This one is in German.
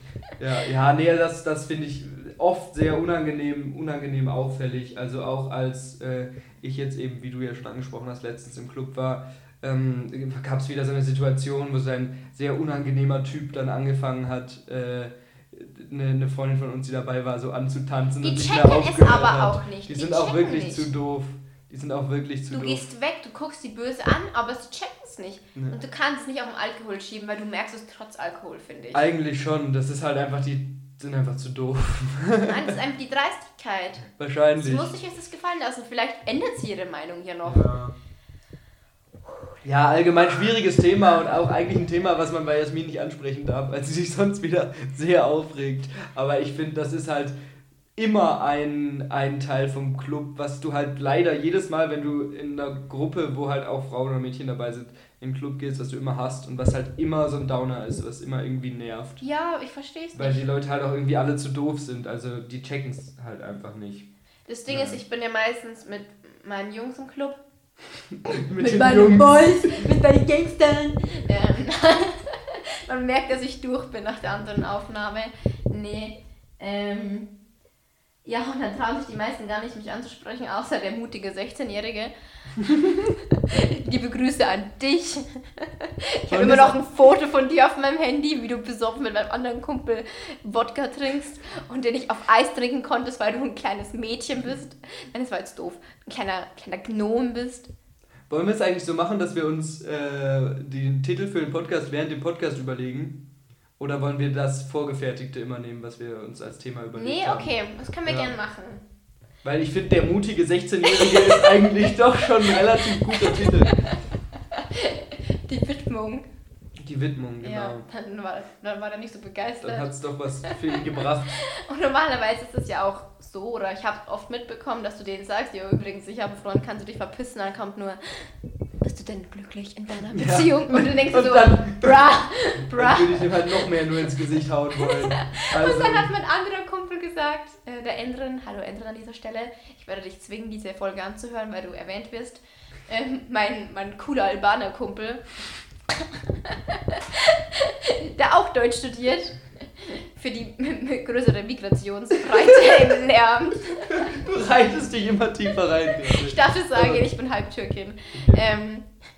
ja, ja, nee, das, das finde ich oft sehr unangenehm, unangenehm auffällig. Also auch als äh, ich jetzt eben, wie du ja schon angesprochen hast, letztens im Club war, ähm, gab es wieder so eine Situation, wo so ein sehr unangenehmer Typ dann angefangen hat, äh, eine, eine Freundin von uns, die dabei war, so anzutanzen die und mehr aufgehört aber hat. auch nicht. Die, die sind auch wirklich nicht. zu doof. Die sind auch wirklich zu du doof. Du gehst weg, du guckst sie böse an, aber sie checken es nicht. Ne. Und du kannst es nicht auf den Alkohol schieben, weil du merkst es trotz Alkohol, finde ich. Eigentlich schon. Das ist halt einfach die sind einfach zu doof. Nein, das ist einfach die Dreistigkeit. Wahrscheinlich. Sie muss sich jetzt das gefallen lassen. Vielleicht ändert sie ihre Meinung hier noch. Ja. Ja, allgemein schwieriges Thema und auch eigentlich ein Thema, was man bei Jasmin nicht ansprechen darf, weil sie sich sonst wieder sehr aufregt. Aber ich finde, das ist halt immer ein, ein Teil vom Club, was du halt leider jedes Mal, wenn du in einer Gruppe, wo halt auch Frauen oder Mädchen dabei sind, im Club gehst, was du immer hast und was halt immer so ein Downer ist, was immer irgendwie nervt. Ja, ich verstehe es nicht. Weil die Leute halt auch irgendwie alle zu doof sind, also die checken es halt einfach nicht. Das Ding ja. ist, ich bin ja meistens mit meinen Jungs im Club mit, mit meinen Jungs. Boys, mit meinen Gangstern. Ähm, man merkt, dass ich durch bin nach der anderen Aufnahme. Nee. Ähm, ja, und dann trauen sich die meisten gar nicht, mich anzusprechen, außer der mutige 16-Jährige. Liebe Grüße an dich. Ich habe immer noch ein Foto von dir auf meinem Handy, wie du besoffen mit meinem anderen Kumpel Wodka trinkst und den ich auf Eis trinken konntest, weil du ein kleines Mädchen bist. Nein, das war jetzt doof. Ein kleiner, kleiner Gnom bist. Wollen wir es eigentlich so machen, dass wir uns äh, den Titel für den Podcast während dem Podcast überlegen? Oder wollen wir das Vorgefertigte immer nehmen, was wir uns als Thema überlegt Nee, haben? okay, das können wir Ja. gerne machen. Weil ich finde, der mutige 16-Jährige ist eigentlich doch schon ein relativ guter Titel. Die Widmung. Die Widmung, genau. Ja, dann war, dann war er nicht so Dann begeistert. hat es doch was für ihn gebracht. Und normalerweise ist es ja auch so, oder ich habe oft mitbekommen, dass du denen sagst, ja übrigens, ich habe einen Freund, kannst du dich verpissen, dann kommt nur, bist du denn glücklich in deiner Ja. Beziehung? Und du denkst Und so, dann- bra, Dann bra. würde ich ihm halt noch mehr nur ins Gesicht hauen wollen. Also, Und dann hat mein anderer Kumpel gesagt, äh, der Endrin, hallo Endrin an dieser Stelle, ich werde dich zwingen, diese Folge anzuhören, weil du erwähnt wirst. Ähm, mein, mein cooler Albaner-Kumpel, der auch Deutsch studiert, für die größere Migrationsbreite im Lärm. du reitest dich immer tiefer rein. Ich darf es sagen, ich bin halb Türkin. Ähm,